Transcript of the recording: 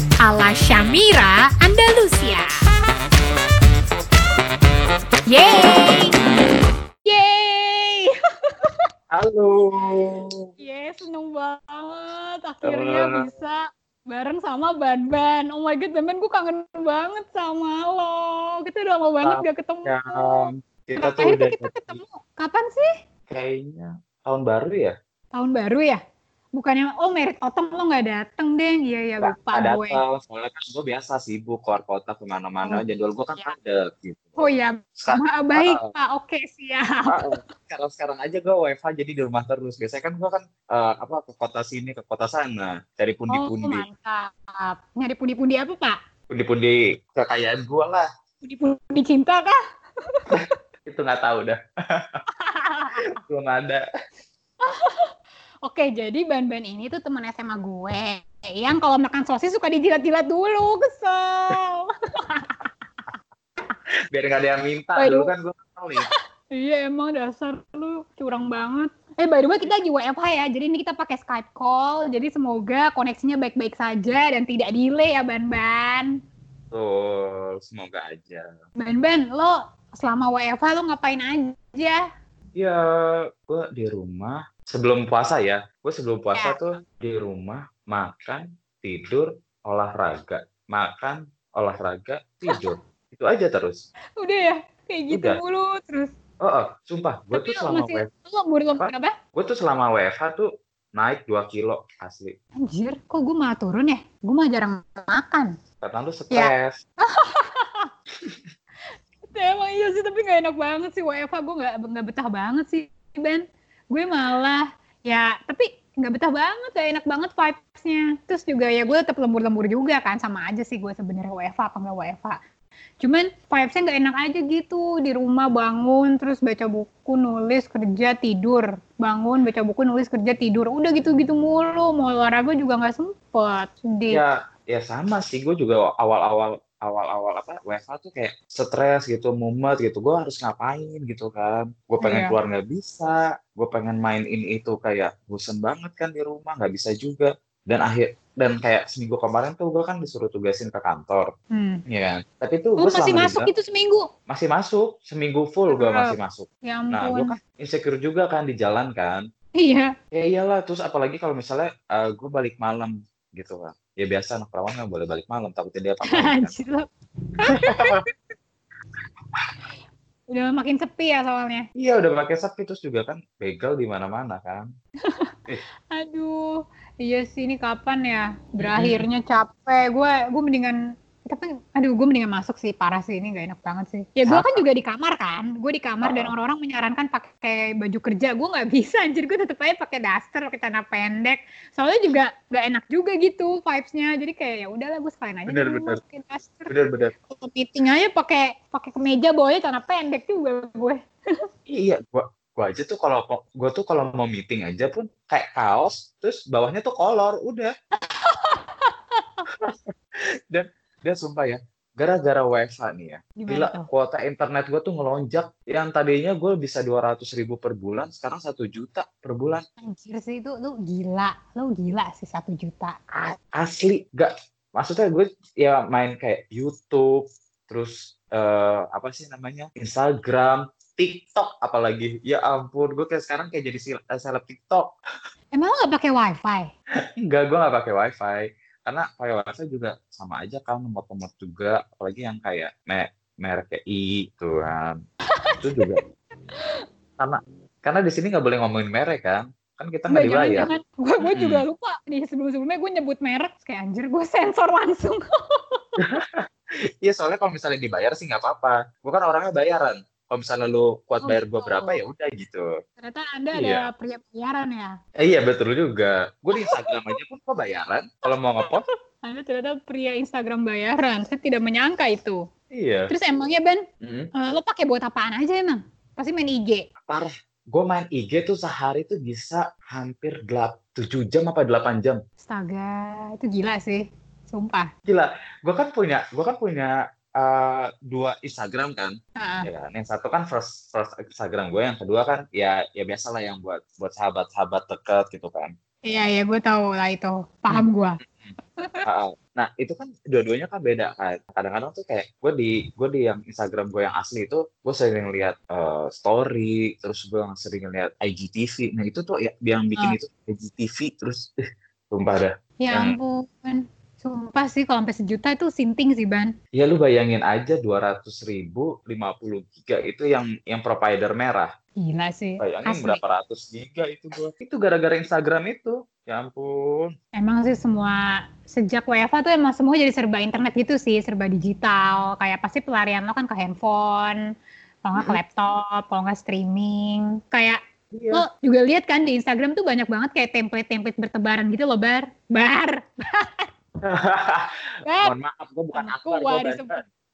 bareng sama Ban Ban. Oh my god, Ban Ban gue kangen banget sama lo. Kita udah lama banget gak ketemu. Ya, kita tuh udah kita ketemu. Kapan sih? kayaknya tahun baru ya. Tahun baru ya? Bukannya, oh merit autumn lo gak dateng deh. Iya, iya, Nggak lupa nggak gue. datang, soalnya kan gue biasa sibuk keluar kota Oh, ke mana-mana. Jadwal gue kan iya. padat gitu. Oh iya, Sekarang, Ma- baik Ah, Pak. Oke, siap. sekarang sekarang aja gue WFH jadi di rumah terus. Biasanya kan gue kan eh, apa ke kota sini ke kota sana cari Oh, pundi-pundi, mantap. Nyari pundi-pundi apa, Pak? pundi-pundi kekayaan gue lah. Pundi-pundi cinta kah? Itu nggak tahu dah, belum ada. Oke, jadi Ban-Ban ini tuh teman SMA gue. Yang kalau makan sosis suka dijilat-jilat dulu. Kesel. Biar nggak ada yang minta. Waduh. Dulu kan gue pelit. Iya, emang dasar lu curang banget. Eh, by the way, kita lagi WFH ya. Jadi ini kita pakai Skype call. Jadi semoga koneksinya baik-baik saja dan tidak delay ya, Ban-Ban. Tuh, semoga aja. Ban-Ban, lo selama WFH lo ngapain aja? Ya, gue di rumah sebelum puasa ya. Gue sebelum puasa Ya. tuh di rumah makan, tidur, olahraga, makan, olahraga, tidur. Itu aja terus. Udah ya? Kayak gitu Udah. mulu terus. Oh, oh, sumpah, gue tuh selama masih, WFH, Apa? gue tuh selama WFH tuh naik 2 kilo asli. Anjir, kok gue malah turun ya? Gue mah jarang makan. Karena lu Ya. stres. Ya, emang iya sih, tapi gak enak banget sih WFH. Gue gak, nggak betah banget sih, Ben. Gue malah, ya, tapi nggak betah banget, gak enak banget vibes-nya. Terus juga ya gue tetap lembur-lembur juga kan, sama aja sih gue sebenarnya WFH apa nggak WFH. Cuman vibes-nya nggak enak aja gitu, di rumah bangun, terus baca buku, nulis, kerja, tidur. Bangun, baca buku, nulis, kerja, tidur. Udah gitu-gitu mulu, mau olahraga juga nggak sempet. Sedih. Ya, ya sama sih. Gue juga awal-awal awal-awal apa WFH tuh kayak stres gitu, mumet gitu. Gue harus ngapain gitu kan? Gue pengen Iya. keluar nggak bisa. Gue pengen main ini itu kayak bosen banget kan di rumah, nggak bisa juga. Dan akhir dan kayak seminggu kemarin tuh gue kan disuruh tugasin ke kantor, Hmm. ya kan? Tapi tuh Lu gue masih masuk itu seminggu? masih masuk, seminggu full gue masih masuk. Ya Nah, gue ampun. kan insecure juga kan di jalan kan. Iya. Ya iyalah, terus apalagi kalau misalnya gue balik malam gitu kan. Ya biasa anak perawan nggak boleh balik malam, takutnya dia apa. Udah makin sepi ya soalnya. Iya udah pakai sepi terus juga kan begal di mana-mana kan. Aduh, iya sih ini kapan ya berakhirnya capek. Gue gue mendingan tapi aduh gue mendingan masuk sih parah sih ini gak enak banget sih. Ya gue kan juga di kamar kan, gue di kamar dan Oh. orang-orang menyarankan pakai baju kerja. Gue nggak bisa anjir gue tetep aja pakai daster, pakai celana pendek. Soalnya juga nggak enak juga gitu vibes-nya. Jadi kayak ya udahlah gue sekalian aja Bener, bener. pakai daster. Bener-bener. Kalau meeting aja pakai pakai kemeja bawahnya celana pendek juga gue. Iya, gua gua aja tuh kalau gua tuh kalau mau meeting aja pun kayak kaos, terus bawahnya tuh kolor, udah. dan dan sumpah ya, gara-gara WFH nih ya, gila tuh? kuota internet gua tuh ngelonjak. Yang tadinya gue bisa 200 ribu per bulan, sekarang satu juta per bulan. Anjir sih itu lu gila, lu gila sih satu juta. Asli, gak. Maksudnya gue ya main kayak YouTube, terus eh, apa sih namanya, Instagram, TikTok apalagi. Ya ampun, gue kayak sekarang kayak jadi eh, seleb TikTok. Emang lu gak pakai wifi? Enggak, gue nggak pakai wifi. Karena wifi juga sama aja kan, nomor-nomor juga. Apalagi yang kayak me merek kayak I, tuh kan. Itu juga. Karena karena di sini nggak boleh ngomongin merek kan. Kan kita nggak Enggak, dibayar. jangan, jangan. Gue gue juga Mm-mm. lupa di sebelum-sebelumnya gue nyebut merek kayak anjir gue sensor langsung. Iya, soalnya kalau misalnya dibayar sih nggak apa-apa. Gue kan orangnya bayaran. Kalau misalnya lu kuat Oh, bayar gue gitu. berapa ya udah gitu. Ternyata Anda ada Iya. pria bayaran ya. Eh, iya betul juga. Gue di Instagram aja pun kok bayaran. Kalau mau ngepost, Anda ternyata pria Instagram bayaran. Saya tidak menyangka itu. iya. Terus emangnya Ben, Mm. eh, lo pakai buat apaan aja emang? Pasti main IG. Parah. Gue main IG tuh sehari tuh bisa hampir 7 jam apa 8 jam. Astaga, itu gila sih. Sumpah. Gila, gue kan punya, gue kan punya eh, dua Instagram kan, Heeh. ya kan. Yang satu kan first first Instagram gue, yang kedua kan ya ya biasalah yang buat buat sahabat-sahabat dekat gitu kan. Iya, iya gue tahu lah itu. Paham gue. Ah, ah. Nah itu kan dua-duanya kan beda kan. Kadang-kadang tuh kayak gue di gue di yang Instagram gue yang asli itu gue sering lihat eh, story, terus gue sering lihat IGTV. Nah itu tuh ya yang bikin Ah. itu IGTV terus sumpah dah. Ya Yang- ampun. Sumpah sih kalau sampai sejuta itu sinting sih, Ban. Ya lu bayangin aja 200 ribu 50 giga itu yang yang provider merah. Gila sih. Bayangin Asli. berapa ratus giga itu gua. Itu gara-gara Instagram itu. Ya ampun. Emang sih semua sejak WFA tuh emang semua jadi serba internet gitu sih, serba digital. Kayak pasti pelarian lo kan ke handphone, kalau nggak ke laptop, kalau nggak streaming. Kayak Iya. lo juga lihat kan di Instagram tuh banyak banget kayak template-template bertebaran gitu loh, Bar. Bar. Bar. Mohon maaf, gua bukan Aku aktor, gua waris